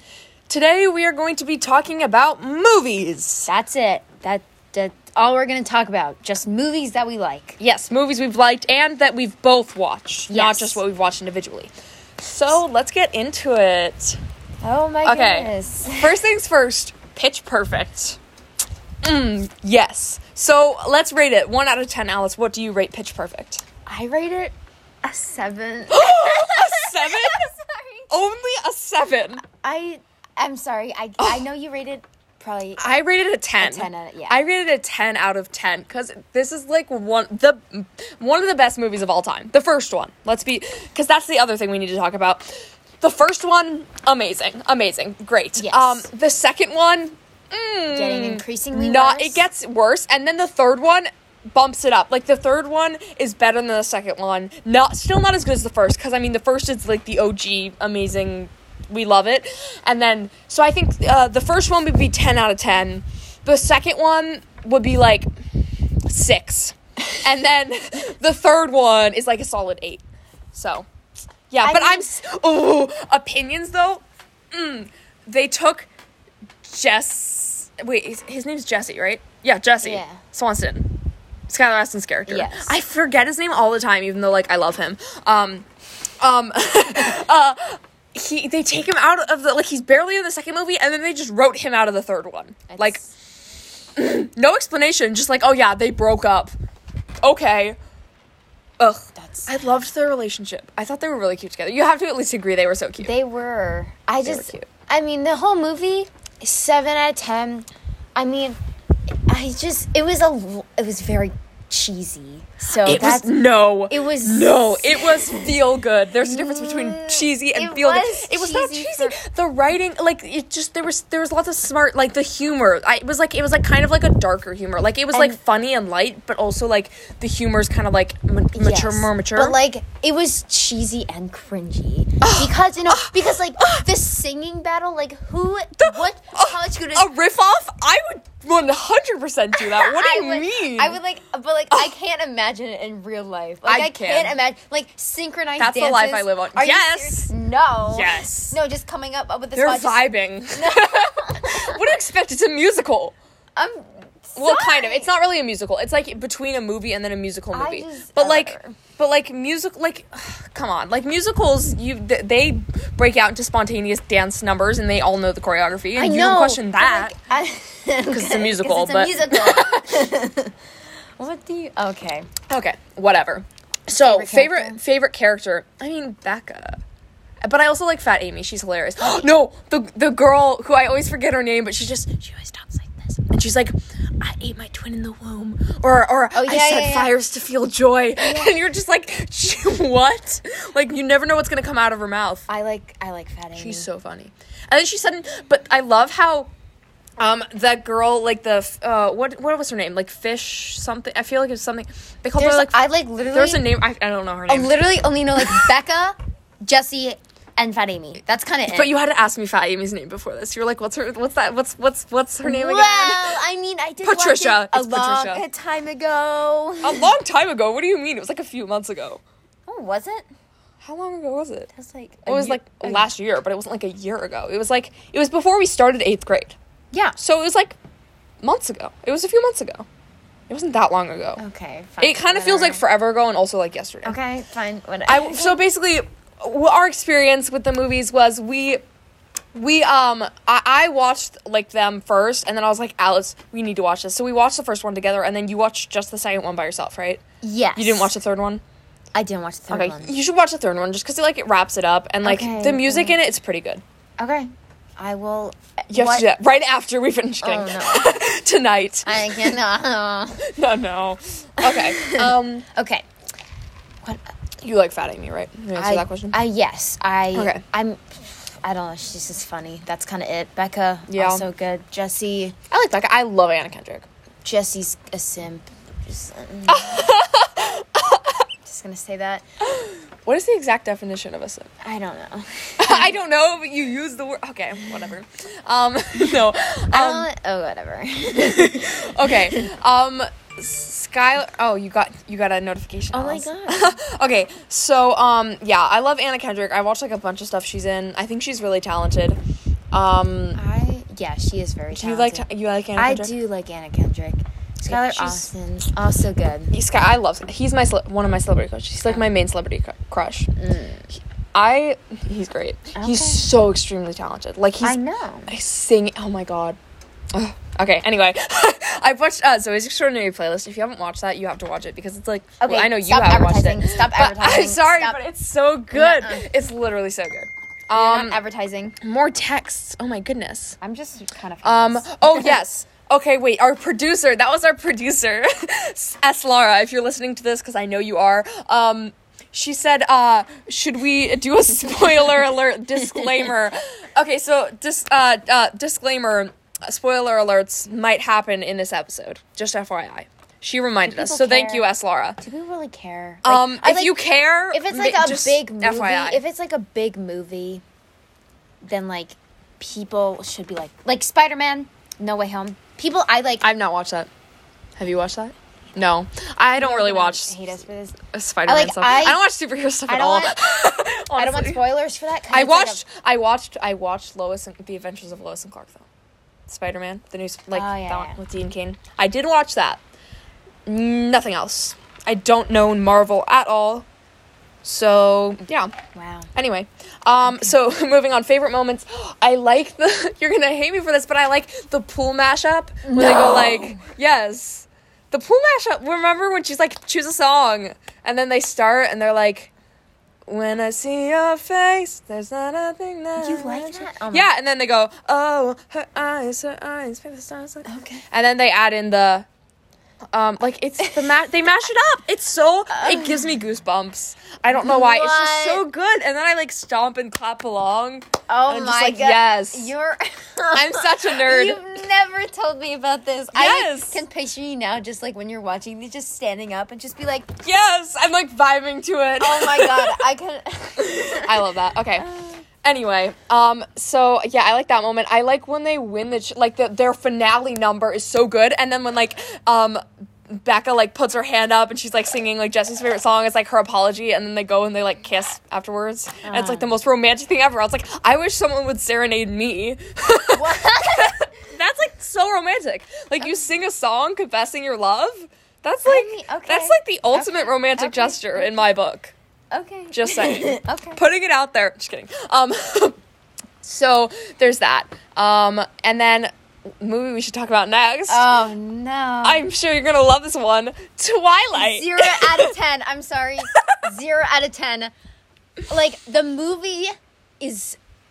Today we are going to be talking about movies. that's it. That that's all we're gonna talk about. Just movies that we like. Yes, movies we've liked and that we've both watched, not Yes. just what we've watched individually. So let's get into it. Oh my Okay. goodness. First things first, Pitch Perfect. Mm, yes. So let's rate it. One out of ten, Alice. What do you rate Pitch Perfect? I rate it a seven. a seven? sorry. Only a seven. I I'm sorry. I Oh. I know you rated probably I rated it a ten. 10 out of- yeah. I rated it a ten out of ten because this is like one the one of the best movies of all time. The first one. Let's be because that's the other thing we need to talk about. The first one, amazing, amazing, great. Yes. Um, the second one, getting increasingly Mm, not. worse. It gets worse, and then the third one bumps it up. Like the third one is better than the second one. Not still not as good as the first because I mean the first is like the OG amazing. We love it, and then so I think uh, the first one would be ten out of ten. The second one would be like six, and then the third one is like a solid eight. So yeah, I but mean- I'm s- ooh opinions though. Mm, they took Jess. Wait, his- his name's Jesse, right? Yeah, Jesse. Yeah. Swanson. Skylar Aston's character. Yes. I forget his name all the time, even though like I love him. Um, um, uh, he they take him out of the like he's barely in the second movie, and then they just wrote him out of the third one. It's- Like no explanation, just like oh yeah, they broke up. Okay. Ugh. That's- I loved their relationship. I thought they were really cute together. You have to at least agree they were so cute. They were. I were just. cute. I mean, the whole movie, seven out of ten. I mean, I just. It was a. l- It was very cheesy. So It was that's. no. it was no. It was feel good. There's a difference between cheesy and Mm, It feel was good. It was not cheesy cheesy. The writing, like it just there was there was lots of smart, like the humor. I it was like it was like kind of like a darker humor. Like it was like And- funny and light, but also like the humor is kind of like ma- mature, yes, more mature. But like, it was cheesy and cringy because you know because like the singing battle. Like who? what college student? Oh, a riff off. I would 100 percent do that. What do I you would, mean? I would like, but like, I can't imagine it in real life. Like, I I, can. can't imagine like synchronized. That's the life I dances. live on. Are you Yes. serious? no. Yes. No, just coming up with this. They're vibing. what do you expect? It's a musical. I'm. Well, kind of. It's not really a musical. It's like between a movie and then a musical I movie. just- but like, whatever. but like music, like, come on, like musicals, you th- they break out into spontaneous dance numbers and they all know the choreography. And I you know. don't question that. because it's a musical, It's but- a musical. what do you? Okay. okay, whatever. So Favorite favorite character? favorite, character. I mean Becca. But I also like Fat Amy. She's hilarious. no, the the girl who I always forget her name, but she just she always talks like this, and she's like, "I ate my twin in the womb," or or Oh, I yeah, set yeah, yeah. fires to feel joy, and you're just like, "What?" Like you never know what's gonna come out of her mouth. I like I like Fat Amy. She's so funny. And then she said, but I love how um that girl like the f- uh what what was her name like fish something I feel like it was something they called There's her like I like literally. there's a name I, I don't know her I name literally only know like Becca, Jesse, and Fat Amy. That's kind of it. but you had to ask me Fat Amy's name before this you were like what's her what's that what's what's what's her name Well, again I mean, I did Patricia. watch it It's a long Patricia. Oh. time ago. a long time ago what do you mean it was like a few months ago Oh, was it? how long ago was it It was like it was like last year but it wasn't like a year ago it was like it was before we started eighth grade yeah. so it was like months ago it was a few months ago it wasn't that long ago Okay. Fine, It kind of feels like whatever. forever ago and also like yesterday. Okay, fine. Whatever. I so basically wh- our experience with the movies was we we um I, I watched like them first and then I was like Alice we need to watch this so we watched the first one together and then you watched just the second one by yourself right yes. you didn't watch the third one I didn't watch the third okay one. you should watch the third one just because it like it wraps it up and like Okay, the music okay. in it it's pretty good Okay. I will. you have what? to do that right after we finish getting Oh, tonight I cannot. no no okay um okay. What? you like Fat Amy right you answer I, that question I yes. I. Okay. I'm. I don't know. She's just funny. That's kind of it. Becca. Yeah. Also good. Jesse. I like that guy. I love Anna Kendrick Jesse's a simp. Just, mm. just gonna say that. What is the exact definition of a simp? I don't Um, know. I don't know, but you use the word. Okay, whatever. Um, no. I Um, don't. Oh, whatever. okay. Um, s- Skylar. Oh, you got you got a notification. Oh my Alice. okay, so um, yeah, I love Anna Kendrick. I watched like a bunch of stuff she's in. I think she's really talented. Um, I yeah, she is very. do you like talented. you like Anna? I Kendrick? do like Anna Kendrick. Yeah, Skylar she's- Austin's also good. Yeah, Sky, I love. He's my cele- one of my celebrity crushes. He's like my main celebrity cr- crush. Mm. I he's great. Okay. He's so extremely talented. Like he's I know. I sing. Oh my god. Ugh. Okay. Anyway, I've watched uh, Zoe's Extraordinary Playlist. If you haven't watched that, you have to watch it because it's like. Okay, well, I know you stop haven't watched it. advertising. Stop but I'm advertising. sorry, Stop. but it's so good. Nuh-uh. It's literally so good. You're Um, not advertising. more texts. Oh my goodness. I'm just kind of. Um. famous. Oh yes. Okay. Wait. Our producer. That was our producer, S. Lara. If you're listening to this, because I know you are. Um. She said, uh, should we do a spoiler alert disclaimer? Okay, so dis- uh, uh, disclaimer spoiler alerts might happen in this episode. Just FYI. She reminded Do us. people So thank care? you, S. Laura. Do we really care? Like, Um, I if like- you care, if it's ma- like a just big movie, FYI. if it's like a big movie, then like people should be like like Spider Man, No Way Home. People, I like. I've not watched that. Have you watched that? No, I don't really gonna watch Hate us for this. Spider-Man I like- stuff. I, I- don't watch superhero stuff I at don't all. want- I don't want Honestly. spoilers for that. 'cause I it's like a- watched. I watched. I watched Lois and the Adventures of Lois and Clark though. Spider Man, the new like Oh, yeah, that one yeah. with Dean Kane. I did watch that. Nothing else. I don't know Marvel at all. So yeah. wow. Anyway, um, so moving on. Favorite moments. I like the. You're gonna hate me for this, but I like the pool mashup where they go No. like, yes, the pool mashup. Remember when she's like, choose a song, and then they start and they're like. When I see your face, there's not a thing that You I like want you-" that? Oh my- yeah, and then they go, "Oh, her eyes, her eyes, paper stars." Like, Okay. and then they add in the, um, like it's the ma- they mash it up. It's so it gives me goosebumps. I don't know why. It's just so What? good. And then I like stomp and clap along. Oh I'm my just like, god. yes. You're I'm such a nerd. You've never told me about this. Yes. I can picture you now just like when you're watching these just standing up and just be like, Yes, I'm like vibing to it. "Oh my god, I can I love that. Okay. Anyway, um, so yeah, I like that moment. I like when they win the ch- like the, their finale number is so good, and then when like um, Becca like puts her hand up and she's like singing like Jesse's favorite song. It's like her apology, and then they go and they like kiss afterwards. and it's like Uh. the most romantic thing ever. I was like, I wish someone would serenade me. What? that's like so romantic. Like you sing a song confessing your love. That's like I mean, okay. that's like the ultimate Okay. romantic Okay. gesture in my book. Okay. Just saying. okay. Putting it out there. Just kidding. Um, so there's that. Um, and then movie we should talk about next. oh no. I'm sure you're gonna love this one. Twilight. Zero out of ten. I'm sorry. Zero out of ten. Like the movie is